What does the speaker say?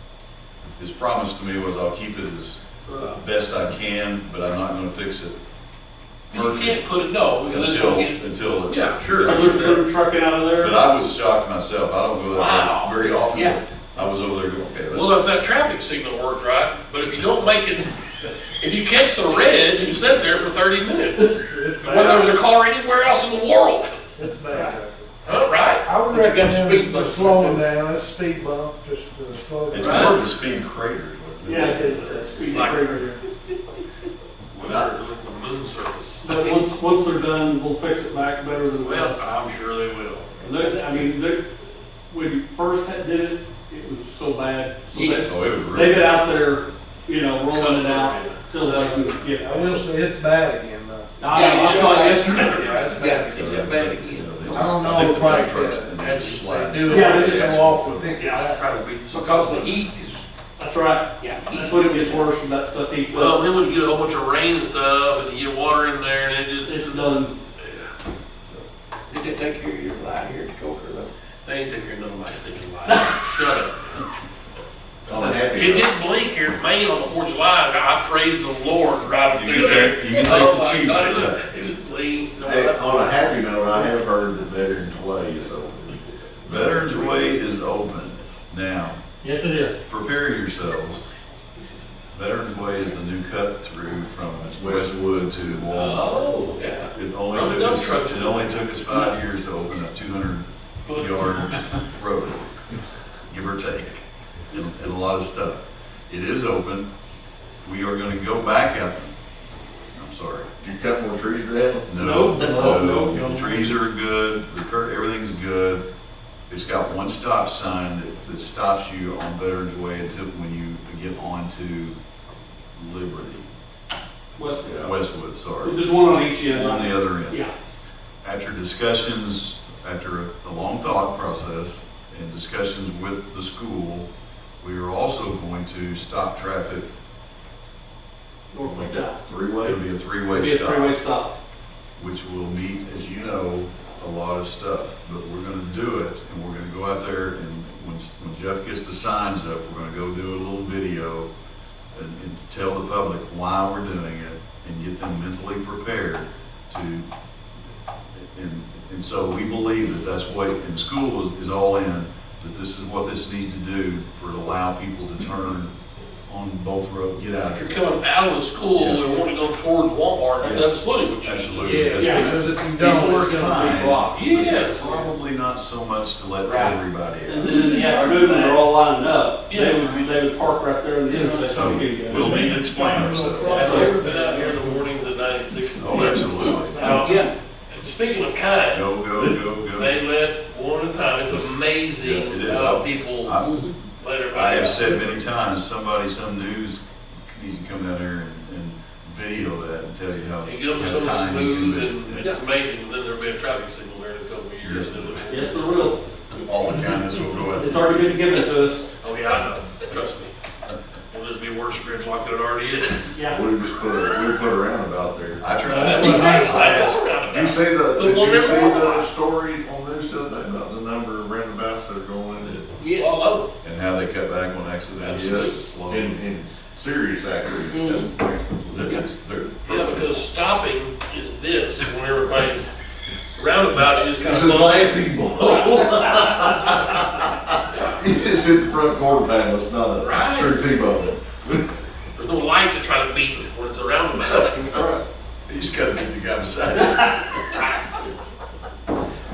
his promise to me was I'll keep it as best I can, but I'm not gonna fix it You can't put it, no, because that's until, gonna get, until it's. Yeah, Sure, they're, they're trucking out of But there. I was shocked myself. I don't go that Wow. way very often. Yeah. I was over there going, okay, Well, that's, if that traffic signal worked right, but if you don't make it, if you catch the red, you sit there for thirty minutes. It's Whether bad. there's a car anywhere else in the world, It's bad. huh, right? I would But you got the speed recommend bump. just slowing down, it's speed bump, just to slow it's down. more of a speed crater. is what it is. Yeah, it is. It's pretty like- crazy. Without the moon surface. But once, once they're done, we'll fix it back better than we Well, have. I'm sure they will. Look, I mean, look, when you first had- did it, it was so bad. So Yeah. they, Oh, it was really. they get out there, you know, rolling it out till they can get I out. will say it's bad again, though. I I saw it yesterday. Yeah, it's yeah, bad. it's bad again. I don't I know think if the I, big trucks and uh, they just they slide. do, Yeah, it. they they just- just walk with it. Yeah, I'll try to beat some. Because the heat is, That's right. Yeah. That's when it gets worse when that stuff heats Well, up. then when you get a whole bunch of rain and stuff, and you get water in there, and it It's just, done. did they take care of your line here at Coker though? they ain't taking none of my stinking lights. Shut up. I'm happy. It didn't blink here in Maine on the Fourth of July, and I praised the Lord driving You through can there. take, you can take Oh the my chief God, for it that. was- It was bleeding. so Hey, I- on a happy note, I have heard that Veterans Way is open. Veterans Way is open now. Yes, it is. Prepare yourselves. Veterans Way is the new cut through from Westwood to Walnut. Oh, yeah. It only Run the took dump us, truck. it only took us five years to open a two hundred yard road, give or take, and, and a lot of stuff. It is open. We are gonna go back out. I'm sorry. Did you cut more trees down? No, No, no, no, no. the trees are good, the cur, everything's good. It's got one stop sign that, that stops you on Veterans Way until, when you get onto Liberty, West, Westwood, sorry, there's one on each end. on the other end. Yeah. After discussions, after a long thought process and discussions with the school, we are also going to stop traffic. North and south. It'll Three-way? be a It'll three-way be a stop. three-way stop. which will meet, as you know, a lot of stuff, but we're gonna do it, and we're gonna go out there, and when, when Jeff gets the signs up, we're gonna go do a little video and, and to tell the public why we're doing it, and get them mentally prepared to, and, and so we believe that that's what, and school is, is all in, that this is what this needs to do for to allow people to turn on both roads, get out of If you're here. coming out of the school and want to go toward Walmart, that's absolutely what you should do. Absolutely. That's what- Because if you People don't, are it's gonna kind. be blocked. Yes. Probably not so much to let Right. everybody And out. then, yeah, if they're moving, they're all lined up. Yeah. They would be, they would park right there in the So intersection. we'll need to explain ourselves. Have you ever been out here in the mornings at ninety-six and ten? Oh, absolutely. Now, Yeah. and Speaking of kind, Go, go, go, they go. let one at a time, it's amazing It is. how people I- let I everybody have out. said many times, somebody, some news needs to come down here and, and video that and tell you how. And get them how so kind you can smooth be. and it's amazing, and then there'll be a traffic signal there in a couple of years. Yes. and it'll- Yes, there will. All the kindness will go out. It's already been given to us. Oh, yeah, I know, trust me. Will this be worse gridlock than it already is? Yeah. We just put, a- we put a roundabout there. I try. I just- Did you see the, But did we'll you never see know. the story on news uh, the other day about the number of roundabouts that are going in? Yes, All over. And how they cut back on accidents. Yes. In, in serious accidents. That's- they're- Yeah, because stopping is this, when everybody's roundabout, you just kind It's of a slow. glancing blow. It's in the front quarter panel, it's not a Right. true T-bone. There's no light to try to beat when it's a roundabout. You just gotta get the guy beside you.